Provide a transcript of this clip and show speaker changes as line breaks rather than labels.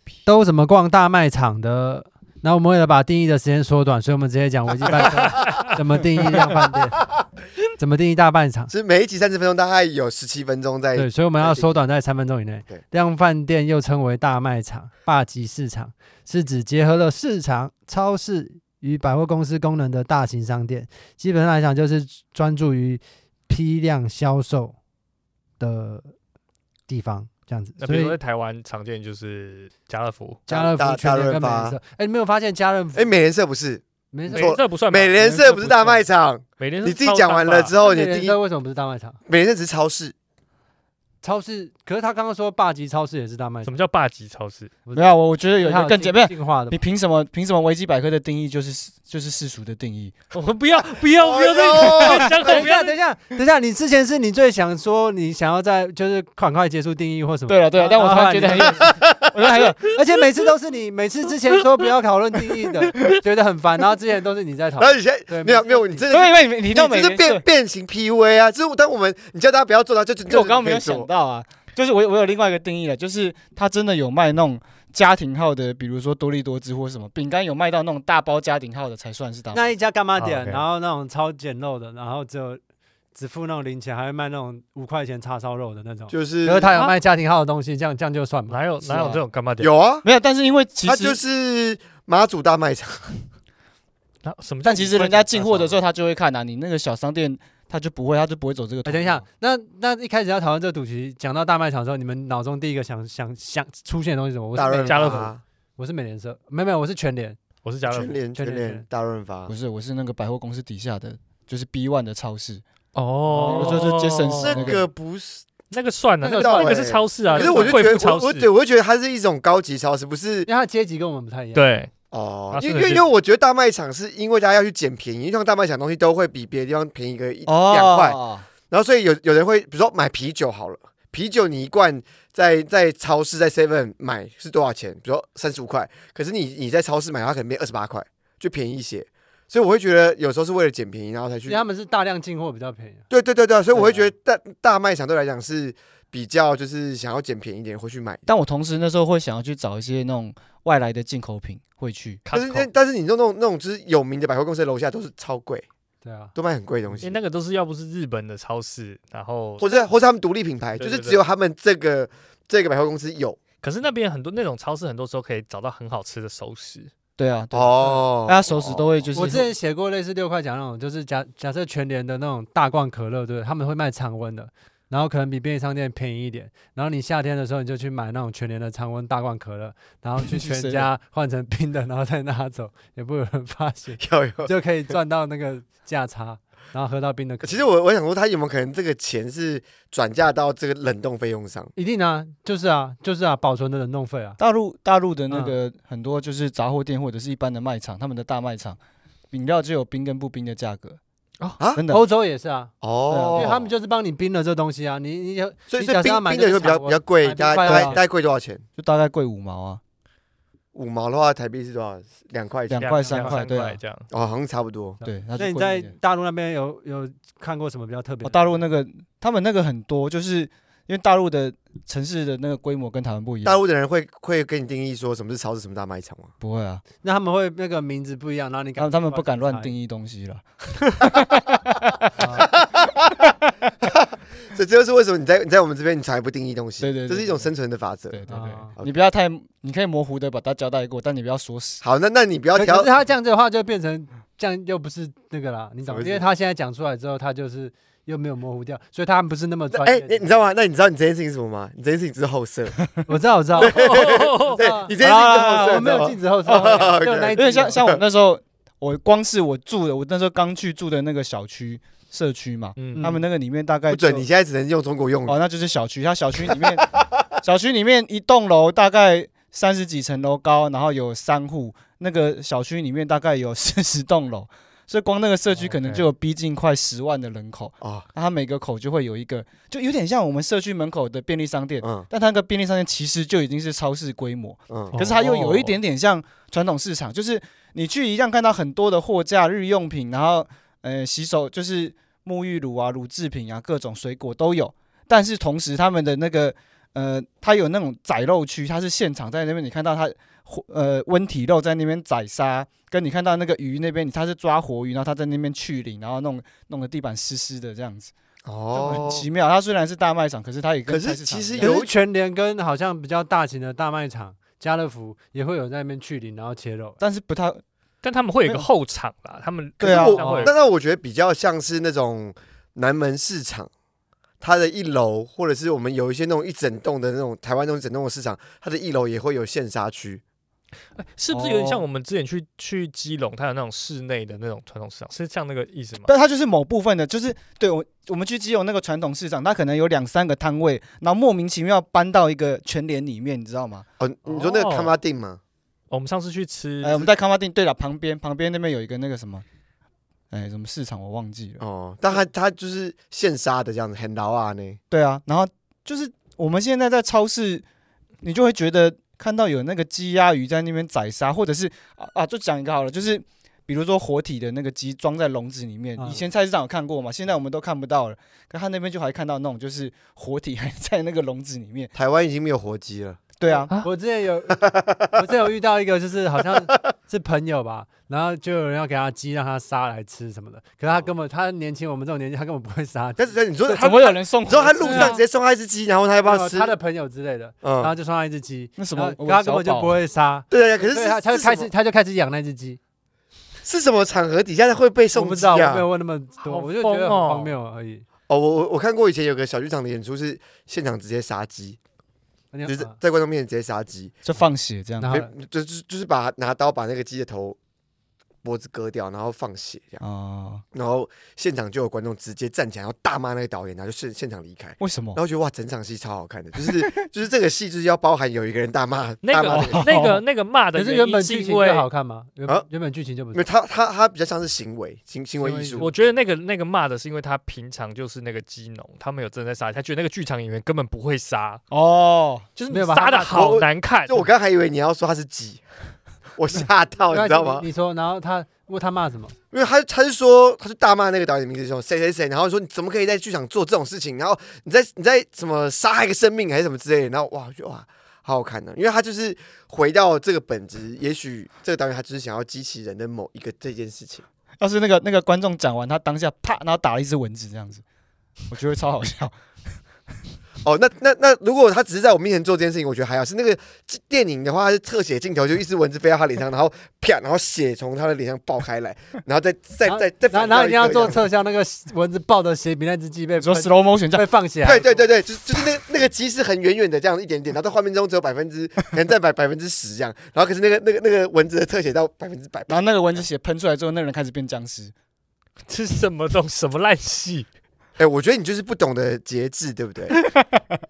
都怎么逛大卖场的。那我们为了把定义的时间缩短，所以我们直接讲维基百科怎么定义量贩店，怎么定义大卖场。
是每一集三十分钟，大概有十七分钟在
对，所以我们要缩短在三分钟以内
对。
量贩店又称为大卖场、霸级市场，是指结合了市场、超市与百货公司功能的大型商店。基本上来讲，就是专注于批量销售的地方，这样子。
那
所
比如
以
说在台湾常见就是家乐福，
家乐
大
福、全
大
联
润
跟美
发
联社，哎，你没有发现家乐福
哎，？美联社不是，
美联
美
社
错
联社不算吧，
美联社不是大卖场，
美联社
你
是
自
超商吧，
己讲完了之
哦
后，你
美
定
联
义
社为什么不是大卖场？
美联社只是超市，
超市，可是他刚刚说霸级超市也是大卖
什
场，
么叫霸级超 市？
没有，我我觉得有一
它
个更
进
简单。
进化的
你
嘛。
凭什么？凭什么维基百科的定义就是世就是世俗的定义？
我们不要不要不要再
哎呦
讲好
等
不
一
要
下，
再
等一下，等一下，你之前是你最想说你想要在就是赶快结束定义或什么？
对了对了，但我突然觉得 很有，我觉得很有，
而且每次都是你，每次之前说不要讨论定义的，觉得很烦，然后之前都是你在讨
然后
论。
你
哎
现
对
在没有
没
没有，
事
你真
因
的
为因为你们你
你
到
这
美
是
联社
变，变形 PUA 啊！就是当我们你叫大家不要做到，就就
就我刚刚没有想
到，
到啊，就是我有我有另外一个定义了，就是它真的有卖那种家庭号的，比如说多利多汁或什么饼干，有卖到那种大包家庭号的才算是大包
那。一家干嘛
好
点？
，OK
然后那种超简陋的，然后只有只付那种零钱，还会卖那种五块钱叉烧肉的那种。
就是
可是
啊
他有卖家庭号的东西，这样这样就算吧。
哪有
是啊
哪有这种干嘛点？
有啊，
没有，但是因为其
它就
实，
是马祖大卖场，
哪什么叫
但其实人家进货的时候
他
他就会看啊，你那个小商店他就不会，他就不会走这个
哎，
通路。
等一下，那那一开始要讨论这个主题，讲到大卖场的时候，你们脑中第一个想想想出现的东西是什么？我
大
是
润
美
家乐
发、
我是美联社，没有没有，我是全联。
我是家乐
全
福
联、
全
全
联
联、大润发
不，是，我是那个百货公司底下的，就是 B One 的超市。
哦，
就是 Jason's
那
那
个不是。
那个算了，
那
那个
个到
那个
欸
是超市啊，
可是
那
我就
贵
觉
妇
得，
超
我我
市
对我就觉得它是一种高级超市，不是
因为它阶级跟我们不太一样。
对
哦
啊，
因
是的
为因为
是
因为
的
我觉得大卖场是因为大家要去捡便宜，因为通常大卖场东西都会比别的地方便宜个一两块，
哦
然后所以有有人会比如说买啤酒好了，啤酒你一罐在在超市在 Seven 买是多少钱？比如说三十五块，可是你你在超市买它可能变二十八块，就便宜一些。所以我会觉得有时候是为了捡便宜，然后才去
因为。他们是大量进货比较便宜。
对对对对啊，所以我会
对
觉
啊
得大大卖场对我来讲是比较就是想要捡便宜一点会去买。
但我同时那时候会想要去找一些那种外来的进口品，会去。
但是那但是你弄那种那种就是有名的百货公司的楼下都是超贵，
对啊，
都卖很贵的东
因
西
为。那个都是要不是日本的超市，然后
或者或者他们独立品牌，就
对
是
对
只有他们这个这个百货公司有
可是那边很多那种超市，很多时候可以找到很好吃的熟食。
对啊，对啊，
哦
大家熟食都会就是。
我之前写过类似六块奖那种，就是假假设全联的那种大罐可乐，对不对，他们会卖常温的，然后可能比便利商店便宜一点。然后你夏天的时候，你就去买那种全联的常温大罐可乐，然后去全
是
家换成冰的，然后再拿走，也不会有人发现，
有 有。
就可以赚到那个价差， 然后喝到冰的可乐。
其实我我想说，他有没有可能这个钱是转嫁到这个冷冻费用上？
一定啊，就是啊，就是啊，保存的冷冻费啊。
大陆大陆的那个很多就是杂货店或者是一般的卖场，他们的大卖场饮料就有冰跟不冰的价格
哦
啊
真的
欧洲也是啊，因
哦
为他们就是帮你冰了这东西啊，你你有
所以
你
所以
假设
冰
要买
冰的
那
就
个
比较
茶
比较贵，
买
大概
冰块
大
的
概
话
大概贵多少钱？
就大概贵五毛啊，
五毛的话，台币是多少？两块钱
两块
三
三块对啊
这样。
哦，好像差不多。
对，它就
那你
贵一
在
点
大陆那边有有看过什么比较特别
哦
的？
大陆那个他们那个很多，就是因为大陆的城市的那个规模跟台湾不一样，
大陆的人会会跟你定义说什么是超市，什么大卖场吗？
不会啊，
那他们会那个名字不一样，然后你
他们他们不敢乱定
义。
义东西了。
啊
所以这就是为什么你在你在我们这边你从来不定义东西，
对对对
这是一种生存的法则。
对对
啊
对，你不要太，你可以模糊的把它交代过，但你不要说死。
好，那那你不要
可可
挑
是他这样子的话，就变成这样又不是那个啦，你
什
懂
么意
吗？
思
因为他现在讲出来之后，他就是又没有模糊掉，所以他们不是那么
那
专
哎、
业。
你你知道吗？那你知道你这件事情是什么吗？你这件事情是后设，
我知道，我知道，
对
啊
你这件事情是后设，
我
你
没
知道
有
吗
禁止后
哦
说，
，OK
就那一
因为
集
像
有。啊
像我那时候，我光是我住的，我那时候刚去住的那个小区社区嘛，
嗯
他们那个里面大概
不准，
就
你现在只能用中国用语。
哦，那就是小区。它小区里面， 小区里面一栋楼大概三十几层楼高，然后有三户。那个小区里面大概有四十栋楼，所以光那个社区可能
OK
就有逼近快十万的人口。
哦，
那它每个口就会有一个，就有点像我们社区门口的便利商店，
嗯
但它那个便利商店其实就已经是超市规模。
嗯
可是它又有一点点像传统市场，就是你去一样看到很多的货架、日用品，然后呃洗手就是沐浴乳啊、乳制品啊、各种水果都有。但是同时，他们的那个呃，它有那种宰肉区，它是现场在那边，你看到它活呃温体肉在那边宰杀，跟你看到那个鱼那边，它是抓活鱼，然后它在那边去鳞，然后弄弄得地板湿湿的这样子，就很
哦，
奇妙。它虽然是大卖场，可是它也跟
可是
菜市场
其实
一样
可
有
是全联跟好像比较大型的大卖场、家乐福也会有在那边去零，然后切肉。
但是不太
但他们会有一
没
个
有
后场啦，他们
对啊
可是我
但那我觉得比较像是那种南门市场，它的一楼，或者是我们有一些那种一整栋的那种台湾那种一整栋的市场，它的一楼也会有现杀区。
哎是不是有点像
哦
我们之前去去基隆，它有那种室内的那种传统市场，是像那个意思吗？
但它就是某部分的，就是对我我们去基隆那个传统市场，它可能有两三个摊位，然后莫名其妙搬到一个全联里面，你知道吗？
哦，你说那个
哦
康巴定吗？
我们上次去吃
哎、我们在康巴定对了，旁边旁边那边有一个那个什么，哎、什么市场我忘记了。
哦，但它它就是现杀的这样子，很牢啊呢。
对啊，然后就是我们现在在超市，你就会觉得看到有那个鸡鸭鱼在那边宰杀，或者是啊啊，就讲一个好了，就是比如说活体的那个鸡装在笼子里面，
嗯
以前菜市场有看过嘛，现在我们都看不到了。可他那边就还看到那种就是活体还在那个笼子里面。
台湾已经没有活鸡了，
对啊，
我之 前有，我之前有遇到一个，就是好像是朋友吧，然后就有人要给他鸡，让他杀来吃什么的。可是他根本他年轻，我们这种年纪，他根本不会杀鸡。
但是你说他
怎，么有人送？
你知道他路
对啊
上直接送他一只鸡，然后他要不
没
要
有
吃？
他的啊朋友之类的，然
嗯，
后就送他一只鸡，
那什
然
么
后？可他根本
我
就
小
不
宝
会杀，
对啊，可是
所以
是
他他
是
就开
什
始
么
他就开始养那只鸡。
是什么场合底下会被
我
送
不知
鸡
道，我
啊
没？有问那么多，
好
我就觉得很
疯哦
荒谬而已。
哦，我我我看过以前有个小剧场的演出是现场直接杀鸡，
那
就是
就
在在观众面前直接杀鸡，
就放血这样。
然后
没就就是就是把拿刀把那个鸡的头脖子割掉，然后放血这样，
哦，
然后现场就有观众直接站起来，然后大骂那个导演，然后就现现场离开。
为什么
然？后觉得哇，整场戏超好看的，就是就是这个戏就是要包含有一个人大骂，
那
大骂
个
人，
那个那个骂的
哦可是
原
原
因
本
是
剧
因
情
为
就好看吗？原
啊
原本剧情就不
因为
是。
他他他比较像是行为行行为艺
行为
术
我，觉得那个那个骂的是因为他平常就是那个鸡农，他们有真的在杀，他觉得那个剧场演员根本不会杀，
哦，
就是
没有吧
杀的
他
好难看。
就我刚还以为你要说他是鸡，我吓到哦你知道吗？
你说，然后他问他骂什么？
因为他他是说，他就大骂那个导演的名字说谁谁谁，然后说你怎么可以在剧场做这种事情，然后你在你在什么杀害一个生命还是什么之类的，然后哇我就哇好好看呢、哦因为他就是回到这个本质，也许这个导演他只是想要激起人的某一个这件事情，
要是那个那个观众讲完，他当下啪，然后打了一只蚊子这样子，我觉得超好笑。
哦，那那那如果他只是在我面前做这件事情，我觉得还好。是那个电影的话，它是特写镜头，就一只蚊子飞到他脸上，然后啪，然后血从他的脸上爆开来，然后再再再再
然后
反
然后
到
一
一
定要
个
做
样子
侧向，那个蚊子抱的鞋比那只鸡被
你说
喷
slow motion 这样
被放起来。
对对对对，就是就是那个那个鸡是很远远的这样一点点，然后在画面中只有百分之可能占百百分之十这样，然后可是那个那个那个蚊子的特写到百分之百，
然后那个蚊子血喷出来之后，那个人开始变僵尸。
这是什么东什么烂 戏？
哎、我觉得你就是不懂得节制，对不 对？